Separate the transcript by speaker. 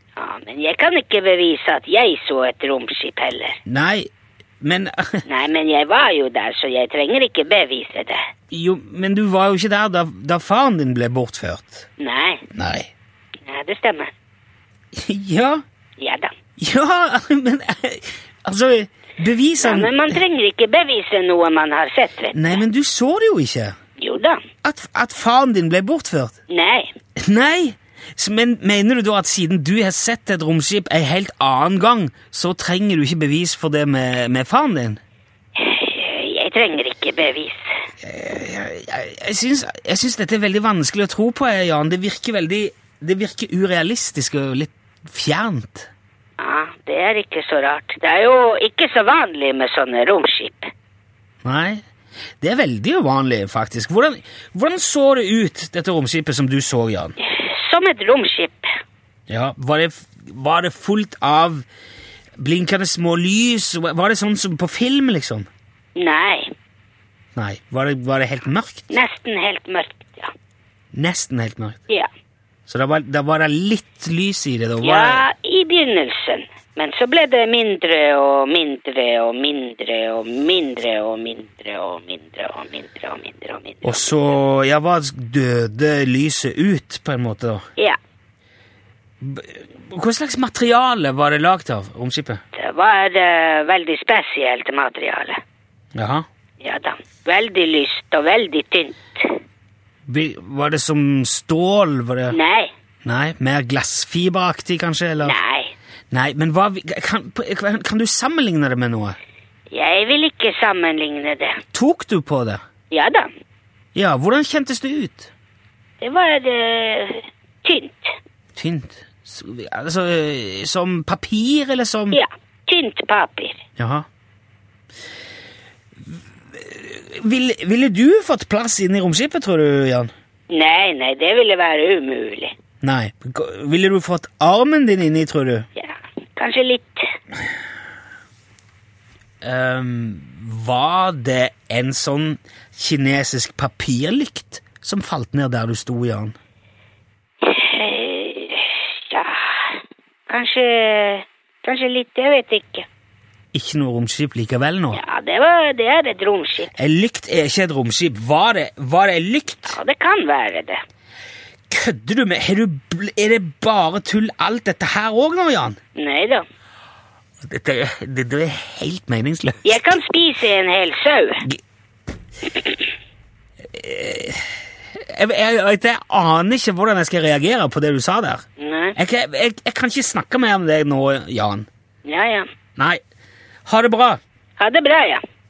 Speaker 1: Ja, men jeg kan ikke bevise at jeg så et romskip heller.
Speaker 2: Nei, men
Speaker 1: Nei, men jeg var jo der, så jeg trenger ikke bevise det.
Speaker 2: Jo, men du var jo ikke der da, da faren din ble bortført.
Speaker 1: Nei,
Speaker 2: Nei.
Speaker 1: nei, det stemmer.
Speaker 2: Ja,
Speaker 1: Ja da.
Speaker 2: ja, men Altså,
Speaker 1: Ja,
Speaker 2: bevisene
Speaker 1: men man trenger ikke bevise noe man har sett, vet du.
Speaker 2: Nei, men du så det jo ikke.
Speaker 1: Jo da.
Speaker 2: At, at faren din ble bortført.
Speaker 1: Nei.
Speaker 2: Nei, S- men mener du da at siden du har sett et romskip en helt annen gang, så trenger du ikke bevis for det med, med faren din?
Speaker 1: eh, Jeg trenger ikke bevis.
Speaker 2: Eh, Jeg, jeg, syns, jeg syns dette er veldig vanskelig å tro på, eh, Jan. Det virker veldig Det virker urealistisk og litt fjernt.
Speaker 1: Ja, det er ikke så rart. Det er jo ikke så vanlig med sånne romskip.
Speaker 2: Nei. Det er veldig uvanlig, faktisk. Hvordan, hvordan så det ut, dette romskipet som du så, Jan?
Speaker 1: Som et romskip.
Speaker 2: Ja, Var det, var det fullt av blinkende små lys? Var det sånn som på film, liksom?
Speaker 1: Nei,
Speaker 2: Nei. Var det, var det helt mørkt?
Speaker 1: nesten helt mørkt, ja.
Speaker 2: Nesten helt mørkt.
Speaker 1: Ja.
Speaker 2: Så da var, da var det litt lys i det? Da var
Speaker 1: Ja, i begynnelsen. Men så ble det mindre og mindre og mindre og mindre og mindre og mindre og mindre og mindre. og
Speaker 2: det,
Speaker 1: mindre.
Speaker 2: og så ja, var døde lyset ut, på en måte? da.
Speaker 1: Ja,
Speaker 2: Hva slags materiale var det lagd av romskipet?
Speaker 1: det var eh, veldig spesielt materiale.
Speaker 2: Jaha.
Speaker 1: Ja da. Veldig lyst og veldig tynt.
Speaker 2: Vi- Var det som stål? Var det
Speaker 1: Nei,
Speaker 2: Nei, Mer glassfiberaktig, kanskje? eller?
Speaker 1: nei.
Speaker 2: Nei, Men hva vi- kan, kan kan du sammenligne det med noe?
Speaker 1: Jeg vil ikke sammenligne det.
Speaker 2: Tok du på det?
Speaker 1: Ja da.
Speaker 2: Ja, hvordan kjentes det ut?
Speaker 1: Det var eh, tynt.
Speaker 2: Tynt. S- Altså, eh, som papir, eller som
Speaker 1: Ja, tynt papir.
Speaker 2: Jaha. Vil, ville du fått plass inne i romskipet, tror du, Jan?
Speaker 1: Nei, nei, det ville være umulig.
Speaker 2: Nei. G- Ville du fått armen din inni, tror du?
Speaker 1: Ja, kanskje litt.
Speaker 2: Ehm, var det en sånn kinesisk papirlykt som falt ned der du sto, Jan?
Speaker 1: Eh, ja, kanskje, kanskje litt, jeg vet ikke.
Speaker 2: Ikke noe romskip likevel nå?
Speaker 1: Ja, det, var, det er et romskip.
Speaker 2: En lykt er ikke et romskip. Var det, var det en lykt?
Speaker 1: Ja, det kan være det.
Speaker 2: Kødder du med? Er, du, bl- er det bare tull alt dette her òg nå, Jan?
Speaker 1: Nei da.
Speaker 2: Dette, er- dette er helt meningsløst.
Speaker 1: Jeg kan spise en hel sau.
Speaker 2: Jeg, jeg, jeg, jeg aner ikke hvordan jeg skal reagere på det du sa der.
Speaker 1: Nei.
Speaker 2: Jeg, kan- jeg, jeg kan ikke snakke mer om det nå, Jan.
Speaker 1: Ja, ja.
Speaker 2: Nei. Ha det bra.
Speaker 1: Ha det bra, ja.